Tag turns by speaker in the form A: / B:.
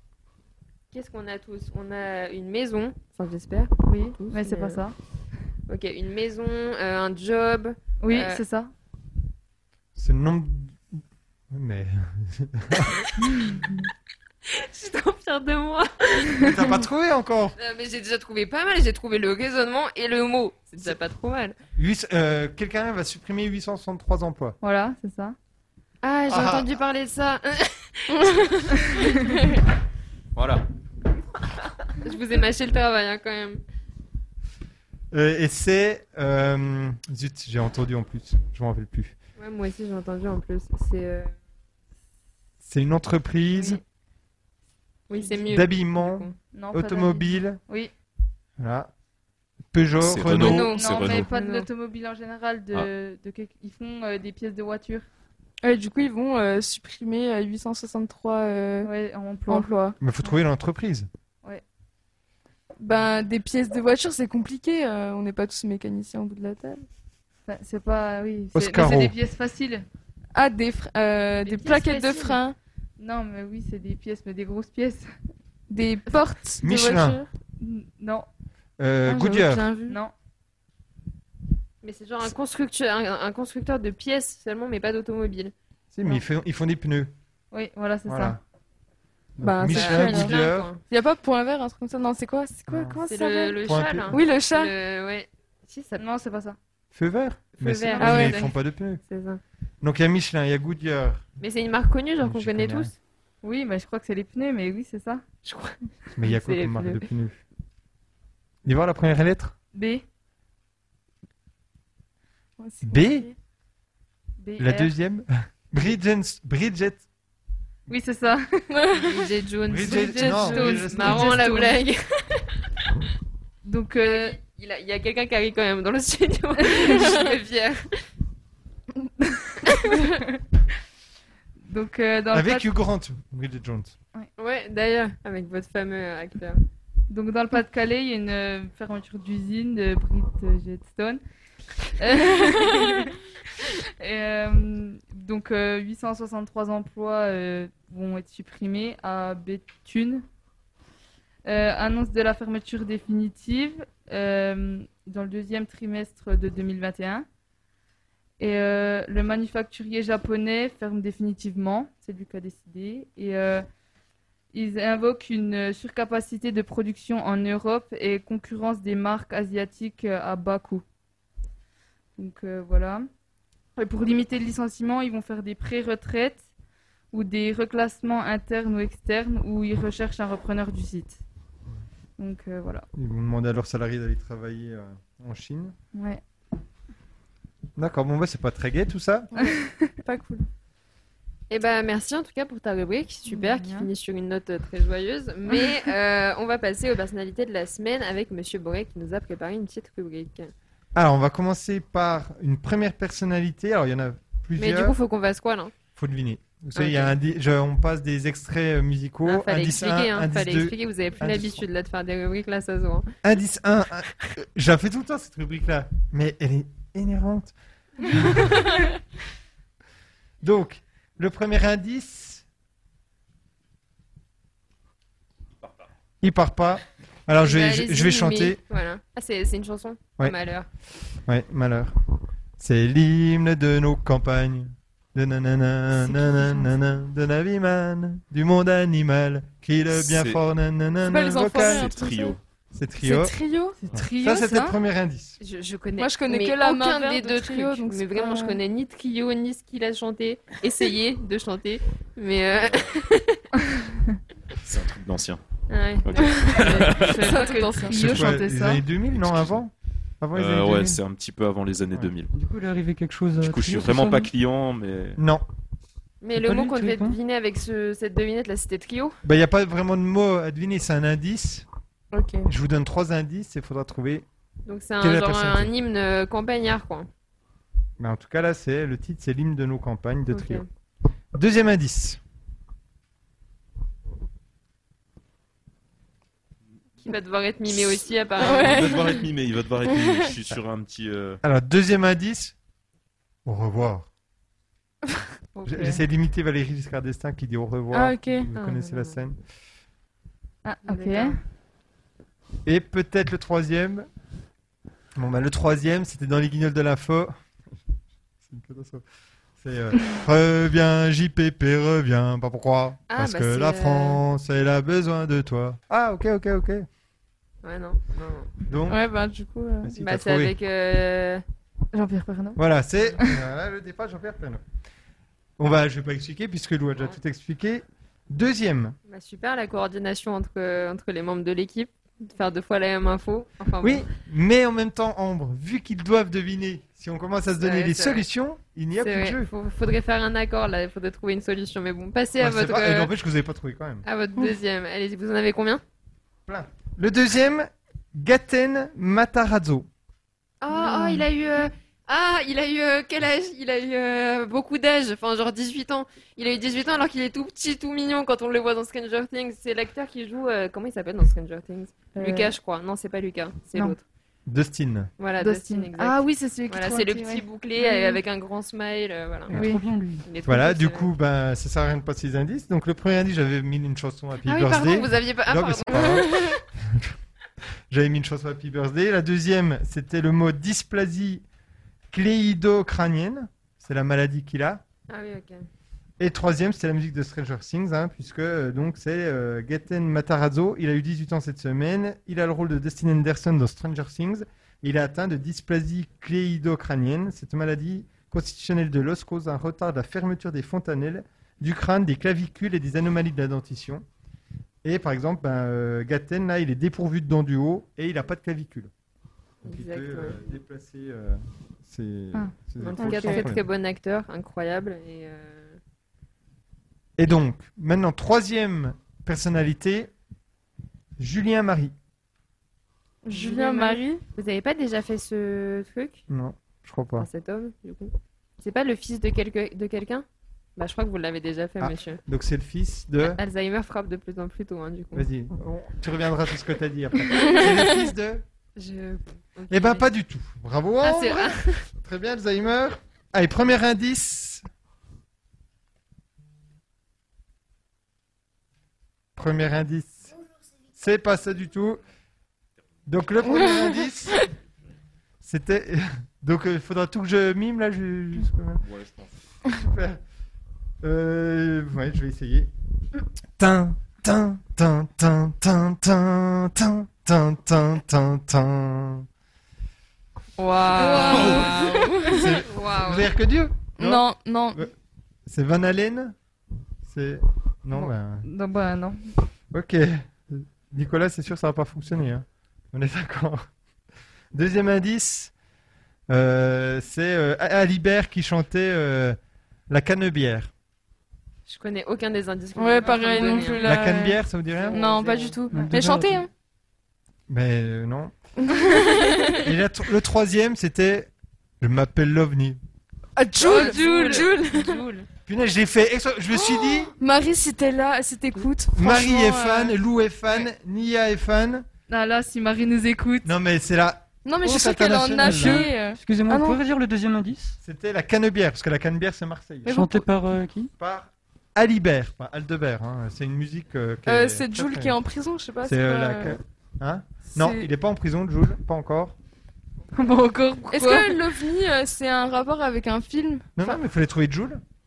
A: Qu'est-ce qu'on a tous On a une maison, enfin j'espère.
B: Oui,
A: tous, euh,
B: mais c'est pas ça.
A: Ok, une maison, euh, un job.
B: Oui,
A: euh,
B: c'est ça.
C: C'est le nombre. Mais.
A: Je suis trop fière de moi.
C: T'as pas trouvé encore
A: Euh, mais j'ai déjà trouvé pas mal, j'ai trouvé le raisonnement et le mot. C'est déjà pas trop mal.
C: Huit- euh, Quelqu'un va supprimer 863 emplois.
B: Voilà, c'est ça.
A: Ah, j'ai
C: Ah.
A: entendu parler de ça.
D: Voilà.
A: Je vous ai mâché le travail hein, quand même.
C: Euh, et c'est. euh, Zut, j'ai entendu en plus. Je m'en rappelle plus.
A: Ouais, moi aussi j'ai entendu en plus. C'est euh,
C: C'est une entreprise
A: Oui, c'est mieux.
C: d'habillement
B: Non, pas
C: automobile.
B: d'habit. Oui.
C: Voilà. Peugeot,
D: C'est
C: Renault.
D: Renault.
B: Non,
D: c'est
B: mais
D: Renault.
B: pas de
E: Renault.
B: l'automobile en général. De, de quelque- Ils font euh, des pièces de voiture.
E: Ouais, du coup, ils vont euh, supprimer euh, 863 euh,
B: Ouais, en emploi.
E: emplois.
C: Mais faut trouver l'entreprise.
E: Ben, des pièces de voiture, c'est compliqué. euh, on n'est pas tous mécaniciens au bout de la table.
B: Enfin, Bah, c'est pas. Oui. c'est- mais
C: Oscaro.
B: C'est des pièces faciles.
E: Ah, des, fre- euh, des,
B: pièces
E: plaquettes de
B: faciles.
E: frein,
B: Non, mais oui, c'est des pièces, mais des grosses pièces.
E: des portes
C: Michelin.
E: de voiture.
B: N- Non,
C: Euh,
E: Ah, j'aurais
C: Goodyear.
E: bien vu.
B: non.
A: Mais c'est genre un constructeur, un, un constructeur de pièces seulement, mais pas d'automobile.
C: Si, mais ils font, ils font des pneus.
B: Oui, voilà, c'est
C: Voilà. Donc,
E: Bah, c'est
C: Michelin,
E: cool, alors.
C: Goodyear.
E: Il n'y a pas pour un verre, un truc comme ça. Non, c'est quoi C'est quoi Comment ça
A: C'est le,
E: s'appelle
A: le
C: Point
A: chat
C: P.
A: là.
E: Oui, le chat.
A: Le- ouais. Si, ça.
B: ça. euh, Non, c'est pas ça.
C: Feu vert. mais
A: Feu
C: c'est-
A: vert.
C: mais
A: Ah ouais,
C: ils
A: ouais.
C: font pas de pneus.
A: c'est ça.
C: Donc il y a Michelin, il y a Goodyear.
A: Mais c'est une marque connue, genre qu'on
C: Ah, Je
A: connaît
C: connais
A: tous.
B: Oui, mais je crois que c'est les pneus, mais oui, c'est ça.
A: Je crois.
C: Mais il y a quoi
A: C'est les
C: comme marque
A: pneus.
C: de pneus Allez voir la première lettre.
B: B.
E: Ouais, c'est
C: B
E: compliqué.
A: Euh.
B: B
C: La
B: R.
C: deuxième. Bridget. Bridget.
B: Oui, c'est ça.
A: Bridget Jones.
C: Bridget-
A: Bridget
C: non,
A: Jones.
C: Bridget Jones.
A: Marrant la blague.
B: Donc, euh,
A: Il a- il y a, quelqu'un qui arrive quand même dans le studio. Je suis fière.
B: donc euh, dans, le
C: Avec
B: pas
C: Hugh Grant. Bridget Jones.
A: Ouais, d'ailleurs, avec votre fameux acteur.
B: de... donc, dans le Pas-de-Calais, il y a une euh, fermeture d'usine de Brit euh, Jetstone. Euh, donc, euh, 863 emplois euh, vont être supprimés à Béthune. Euh, annonce de la fermeture définitive euh, dans le deuxième trimestre de 2021. Et euh, le manufacturier japonais ferme définitivement, c'est lui qui a décidé. Et euh, ils invoquent une euh, surcapacité de production en Europe et concurrence des marques asiatiques euh, à bas coût. Donc euh, voilà. Et pour limiter le licenciement, ils vont faire des pré-retraites ou des reclassements internes ou externes où ils recherchent un repreneur du site. Donc euh, voilà.
C: Ils vont demander à leurs salariés d'aller travailler euh, en Chine.
B: Ouais.
C: D'accord, bon, bah, c'est pas très gai tout ça.
F: Pas cool.
A: Eh ben, merci en tout cas pour ta rubrique, super, qui finit sur une note euh, très joyeuse. Mais euh, on va passer aux personnalités de la semaine avec Monsieur Boré qui nous a préparé une petite rubrique.
C: Alors, on va commencer par une première personnalité. Alors, il y en a plusieurs.
A: Mais du coup, faut qu'on fasse quoi là
C: faut deviner. Vous savez, il y a un di- je- on passe des extraits euh, musicaux.
A: Ah, Fallait
C: indice 1,
A: expliquer, hein,
C: indice
A: fallait
C: 2.
A: expliquer, vous avez plus
C: indice
A: l'habitude là de faire des rubriques là, ça se voit.
C: Indice 1. un- Je la fais tout le temps, cette rubrique-là. Mais elle est énervante. Donc, le premier indice. Il part pas. Alors, Ah, je
A: Bah,
C: vais, je,
A: allez-y,
C: je vais
A: mais-
C: chanter.
A: Voilà. Ah, c'est c'est une chanson
C: Ouais.
A: Malheur.
C: Ouais, malheur. C'est l'hymne de nos campagnes. De nanana, nanana, de Naviman, du monde animal, crie le bien
D: C'est-
C: fort, nanana,
D: C'est pas les enfants,
C: vocal.
D: un truc comme C'est Trio. ça
C: C'est trio.
E: C'est Trio
C: Ouais.
E: C'est Trio,
C: Ça, c'était
E: ça
C: le premier indice.
A: Je, je connais.
E: Moi, je connais
A: mais
E: que la main
A: aucun
E: verte
A: des
E: de
A: deux
E: Trio,
A: trucs.
E: donc
A: mais
E: c'est
A: vraiment,
E: pas-
A: je connais ni Trio ni ce qu'il a chanté. Essayez de chanter, mais. euh,
D: C'est un truc d'ancien.
A: Ouais.
D: Ok.
A: Je savais pas que
C: C'est quoi, Euh, les années 2000, non, avant Avant les
D: Euh,
C: années
D: ouais,
C: 2000
D: c'est un petit peu avant les années 2000.
G: Du coup, il est arrivé quelque chose.
D: Du coup, je suis vraiment pas client, mais.
C: Non.
A: Mais
C: C'est
A: le
C: pas
A: mot
C: lui,
A: qu'on
C: tous
A: devait
C: les points
A: deviner avec ce- cette devinette là, c'était Trio.
C: Bah, il n'y a pas vraiment de mot à deviner, c'est un indice.
A: Ok.
C: Je vous donne trois indices et il faudra trouver.
A: Donc c'est un,
C: Quelle est la
A: genre
C: personnalité
A: un hymne euh, campagnard quoi.
C: Mais en tout cas, là, c'est le titre, c'est l'hymne de nos campagnes de
A: Ok.
C: trio. Deuxième indice.
A: Qui va devoir être mimé aussi apparemment.
D: Il va devoir être mimé, il va devoir être mimé. Je suis sur un petit. euh,
C: Alors, deuxième indice. Au revoir.
A: Ok.
C: J- J'essaie d'imiter Valérie Giscard d'Estaing qui dit au revoir.
B: Ah, ok.
C: Vous
B: Ah,
C: connaissez la scène.
B: Ah, ok.
C: Et peut-être le troisième. Bon, bah, le troisième, c'était dans les guignols de l'info. C'est une catastrophe. C'est euh, Reviens, JPP, reviens. Pas pourquoi
A: Ah,
C: Parce
A: bah,
C: que
A: c'est,
C: la
A: euh,
C: France, elle a besoin de toi. Ah, ok, ok, ok.
A: Ouais non. non, non.
C: Donc,
E: Ouais, bah du coup. euh,
C: Ah, si,
A: bah
C: t'as
A: c'est
C: trouvé.
A: avec. euh,
B: Jean-Pierre Pernaut.
C: Voilà, c'est. voilà le départ, Jean-Pierre Pernaut. On va, bah, je vais pas expliquer puisque Lou a déjà tout expliqué. Deuxième.
A: Bah, super la coordination entre entre les membres de l'équipe, de faire deux fois la même info. Enfin,
C: Oui,
A: bon.
C: mais en même temps, Ambre, vu qu'ils doivent deviner, si on commence à se donner
A: Ouais,
C: des
A: c'est vrai.
C: solutions, il n'y a
A: C'est
C: plus de
A: vrai.
C: jeu.
A: Faut- faudrait faire un accord là, il faudrait trouver une solution. Mais bon, passez
C: Bah,
A: à
C: je sais
A: votre
C: pas, et n'empêche que vous avez pas trouvé quand même.
A: à votre deuxième. Allez-y, vous en avez combien
C: Le deuxième, Gaten Matarazzo.
A: Oh,
B: Ah.
A: oh, il a eu. euh, Ah, il a eu euh, quel âge? Il a eu euh, beaucoup d'âge, enfin genre 18 ans. Il a eu 18 ans alors qu'il est tout petit, tout mignon quand on le voit dans Stranger Things. C'est l'acteur qui joue. euh, comment il s'appelle dans Stranger Things?
B: Euh,
A: Lucas, je crois. Non, c'est pas Lucas, c'est
B: non.
A: l'autre.
C: Dustin.
A: Voilà,
B: Dustin.
A: Dustin, exact.
B: Ah oui, c'est celui qui
A: Voilà,
B: est
A: c'est le
B: tranquille,
A: petit
B: ouais.
A: bouclé
B: Oui.
A: euh, avec un grand smile. euh, voilà.
B: Il est Oui. trop bien, lui.
A: Il est trop
C: Voilà,
A: beau,
C: du
A: celui-là.
C: coup, ben, ça sert à rien de passer les indices. Donc, le premier indice, j'avais mis une chanson Happy
A: Ah oui,
C: Birthday.
A: pardon, vous aviez pas- ah,
C: Non, mais c'est
A: pardon.
C: pas grave. j'avais mis une chanson Happy Birthday. La deuxième, c'était le mot dysplasie cléido-crânienne. C'est la maladie qu'il a.
A: Ah oui, ok.
C: Et troisième, c'était la musique de Stranger Things, hein, puisque euh, donc c'est euh, Gaten Matarazzo. Il a eu 18 ans cette semaine. Il a le rôle de Dustin Henderson dans Stranger Things. Il est atteint de dysplasie cléidocrânienne. Cette maladie constitutionnelle de l'os cause un retard de la fermeture des fontanelles, du crâne, des clavicules et des anomalies de la dentition. Et par exemple, ben, euh, Gaten, là, il est dépourvu de dents du haut et il n'a pas de clavicule. Donc, il peut euh, déplacer euh, ses,
A: Ah.
C: ses
A: En tout
C: épaules
A: cas,
C: sans
A: très
C: problème.
A: très bon acteur, incroyable. Et euh,
C: Et donc, maintenant, troisième personnalité, Julien Marie.
A: Julien Marie. Vous avez pas déjà fait ce truc?
C: Non, je crois pas.
A: Enfin, cet homme, du coup. C'est pas le fils de, quelque- de quelqu'un? Bah, je crois que vous l'avez déjà fait,
C: Ah,
A: monsieur.
C: donc c'est le fils de...
A: Alzheimer frappe de plus en plus tôt, hein, du coup.
C: Vas-y, on- tu reviendras sur ce que t'as dit après. c'est le fils de...
A: Je... ok.
C: Eh ben, pas du tout. Bravo.
A: Ah,
C: Ambre.
A: c'est vrai.
C: Très bien, Alzheimer. Allez, premier indice. Premier indice. C'est pas ça du tout. Donc le premier indice, c'était... Donc euh, il faudra tout que je mime là ju- jusqu'au...
D: Ouais, je pense.
C: Super. Euh, ouais, je vais essayer. Tin, tin, tin, tin, tin, tin, tin, tin, tin, tin, tin.
A: Waouh.
C: C'est-
B: Euh,
A: Waouh.
C: Vous avez reconnu
E: Non, non.
C: C'est Van Halen C'est. Non,
B: Bon.
C: ben.
B: Donc, bah, non.
C: Ok. Nicolas, c'est sûr, ça va pas fonctionner. hein. On est d'accord. Deuxième indice, euh, c'est euh, Alibert qui chantait euh, La Canebière.
A: Je connais aucun des indices. que vous
E: Ouais,
A: êtes en train de
E: pareil,
A: donner,
E: non plus.
A: hein.
C: La
E: là,
C: Canebière, ça vous dit rien
E: Non, pas du tout.
C: Non.
E: Mais chanter, hein.
C: Mais euh, non. Et la tr- le troisième, c'était Je m'appelle l'OVNI.
E: Ah, Jules
B: Jules.
E: Jules
C: Punaise, je l'ai fait. extra- Je me suis dit,
E: Marie, si t'es là, si t'écoutes.
C: Marie est
E: Oh, franchement, euh,
C: fan, Lou est fan, Nia est fan.
B: Ah là, si Marie nous écoute.
C: Non, mais c'est la.
E: Non, mais je
C: haute
E: suis sûre qu'elle en a
C: internationale,
G: E.
C: hein.
E: fait.
G: Excusez-moi,
E: Ah
G: vous
E: non.
G: pouvez redire le deuxième indice
C: C'était la Canebière, parce que la Canebière, c'est Marseille.
G: Chanté par euh, qui
C: Par Alibert, pas Aldebert. hein. C'est une musique. euh, qui
E: Euh,
C: est
E: c'est
C: très,
E: Jules
C: très-
E: qui est en prison, je sais pas.
C: C'est euh, la.
E: pas, euh,
C: Hein Non, il est pas en prison, Jules, pas encore.
B: Bon, encore.
E: Est-ce
B: pourquoi
E: que l'OVNI, euh, c'est un rapport avec un film
C: Non, non, mais il fallait trouver Jules.